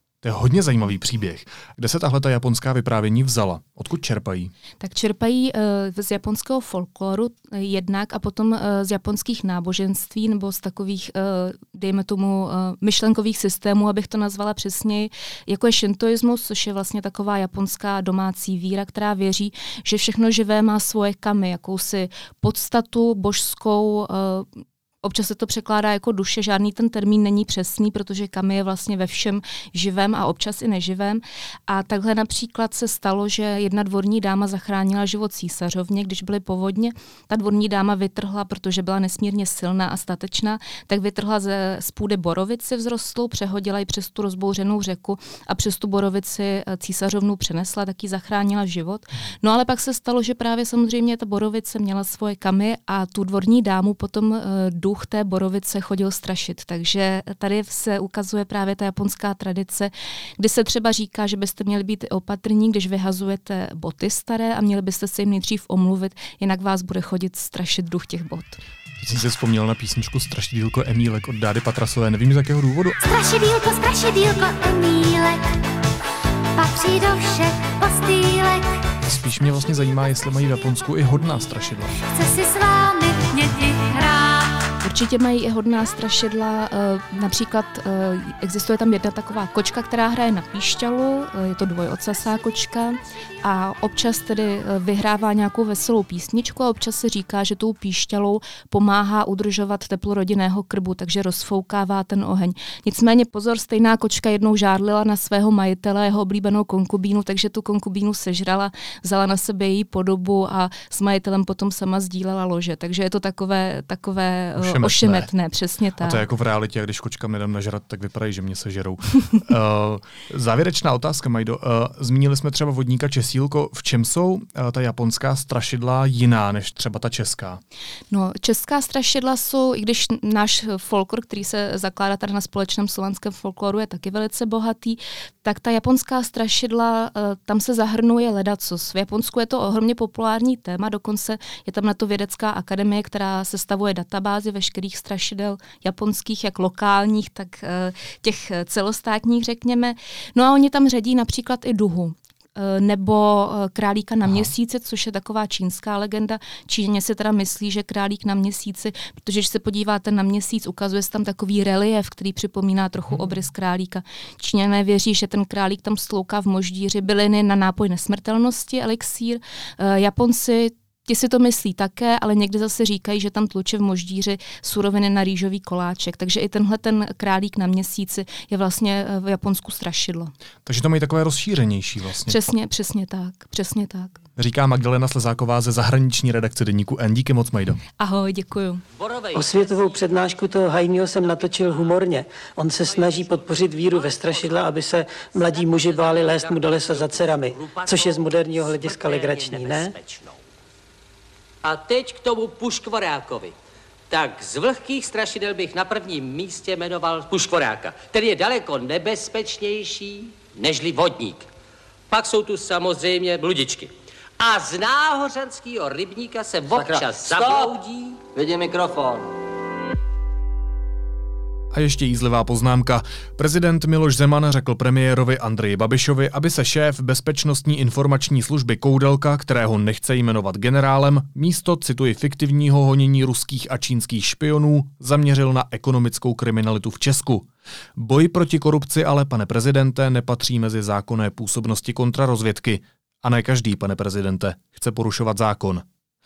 To je hodně zajímavý příběh. Kde se tahle ta japonská vyprávění vzala? Odkud čerpají? Tak čerpají uh, z japonského folkloru uh, jednak a potom uh, z japonských náboženství nebo z takových, dejme tomu, myšlenkových systémů, abych to nazvala přesněji, jako je shintoismus, což je vlastně taková japonská domácí víra, která věří, že všechno živé má svoje kamy, jakousi podstatu božskou, Občas se to překládá jako duše, žádný ten termín není přesný, protože kamy je vlastně ve všem živém a občas i neživém. A takhle například se stalo, že jedna dvorní dáma zachránila život císařovně, když byly povodně. Ta dvorní dáma vytrhla, protože byla nesmírně silná a statečná, tak vytrhla ze spůdy borovici vzrostlou, přehodila ji přes tu rozbouřenou řeku a přes tu borovici eh, císařovnu přenesla, tak ji zachránila život. No ale pak se stalo, že právě samozřejmě ta borovice měla svoje kamy a tu dvorní dámu potom uh, duch té borovice chodil strašit. Takže tady se ukazuje právě ta japonská tradice, kdy se třeba říká, že byste měli být opatrní, když vyhazujete boty staré a měli byste se jim nejdřív omluvit, jinak vás bude chodit strašit duch těch bot. Teď jsem si vzpomněl na písničku Strašidílko Emílek od Dády Patrasové, nevím z jakého důvodu. Strašidílko, strašidílko Emílek, patří do všech postýlek. Spíš mě vlastně zajímá, jestli mají v Japonsku i hodná strašidla. Chce si s vámi hrát. Určitě mají i hodná strašidla, eh, například eh, existuje tam jedna taková kočka, která hraje na píšťalu, eh, je to dvojocasá kočka a občas tedy vyhrává nějakou veselou písničku a občas se říká, že tou píšťalou pomáhá udržovat teplo rodinného krbu, takže rozfoukává ten oheň. Nicméně pozor, stejná kočka jednou žárlila na svého majitele, jeho oblíbenou konkubínu, takže tu konkubínu sežrala, vzala na sebe její podobu a s majitelem potom sama sdílela lože. Takže je to takové, takové ošemetné. ošemetné, přesně tak. A to je jako v realitě, když kočkám nedám nažrat, tak vypadají, že mě sežerou. uh, závěrečná otázka, Majdo. Uh, zmínili jsme třeba vodníka Česílko. V čem jsou uh, ta japonská strašidla jiná než třeba ta česká? No, česká strašidla jsou, i když náš folklor, který se zakládá tady na společném slovanském folkloru, je taky velice bohatý, tak ta japonská strašidla, uh, tam se zahrnuje ledacos. V Japonsku je to ohromně populární téma, dokonce je tam na to vědecká akademie, která sestavuje databázy veškerých strašidel japonských, jak lokálních, tak eh, těch celostátních, řekněme. No a oni tam řadí například i duhu eh, nebo eh, králíka na měsíci, což je taková čínská legenda. Číně si teda myslí, že králík na měsíci, protože když se podíváte na měsíc, ukazuje se tam takový relief, který připomíná trochu hmm. obrys králíka. Číňané věří, že ten králík tam stlouká v moždíři byliny na nápoj nesmrtelnosti, elixír. Japonci Ti si to myslí také, ale někdy zase říkají, že tam tluče v moždíři suroviny na rýžový koláček. Takže i tenhle ten králík na měsíci je vlastně eh, v Japonsku strašidlo. Takže to mají takové rozšířenější vlastně. Přesně, přesně tak, přesně tak. Říká Magdalena Slezáková ze zahraniční redakce deníku N. Díky moc, Majdo. Ahoj, děkuju. Osvětovou přednášku toho Hajního jsem natočil humorně. On se snaží podpořit víru ve strašidla, aby se mladí muži báli lézt mu do lesa za dcerami, což je z moderního hlediska legrační, ne? A teď k tomu Puškvorákovi. Tak z vlhkých strašidel bych na prvním místě jmenoval Puškvoráka. Ten je daleko nebezpečnější nežli vodník. Pak jsou tu samozřejmě bludičky. A z náhořanského rybníka se občas zabloudí. Vidím mikrofon. A ještě jízlivá poznámka. Prezident Miloš Zeman řekl premiérovi Andreji Babišovi, aby se šéf bezpečnostní informační služby Koudelka, kterého nechce jmenovat generálem, místo, cituji, fiktivního honění ruských a čínských špionů, zaměřil na ekonomickou kriminalitu v Česku. Boj proti korupci ale, pane prezidente, nepatří mezi zákonné působnosti kontrarozvědky. A ne každý, pane prezidente, chce porušovat zákon.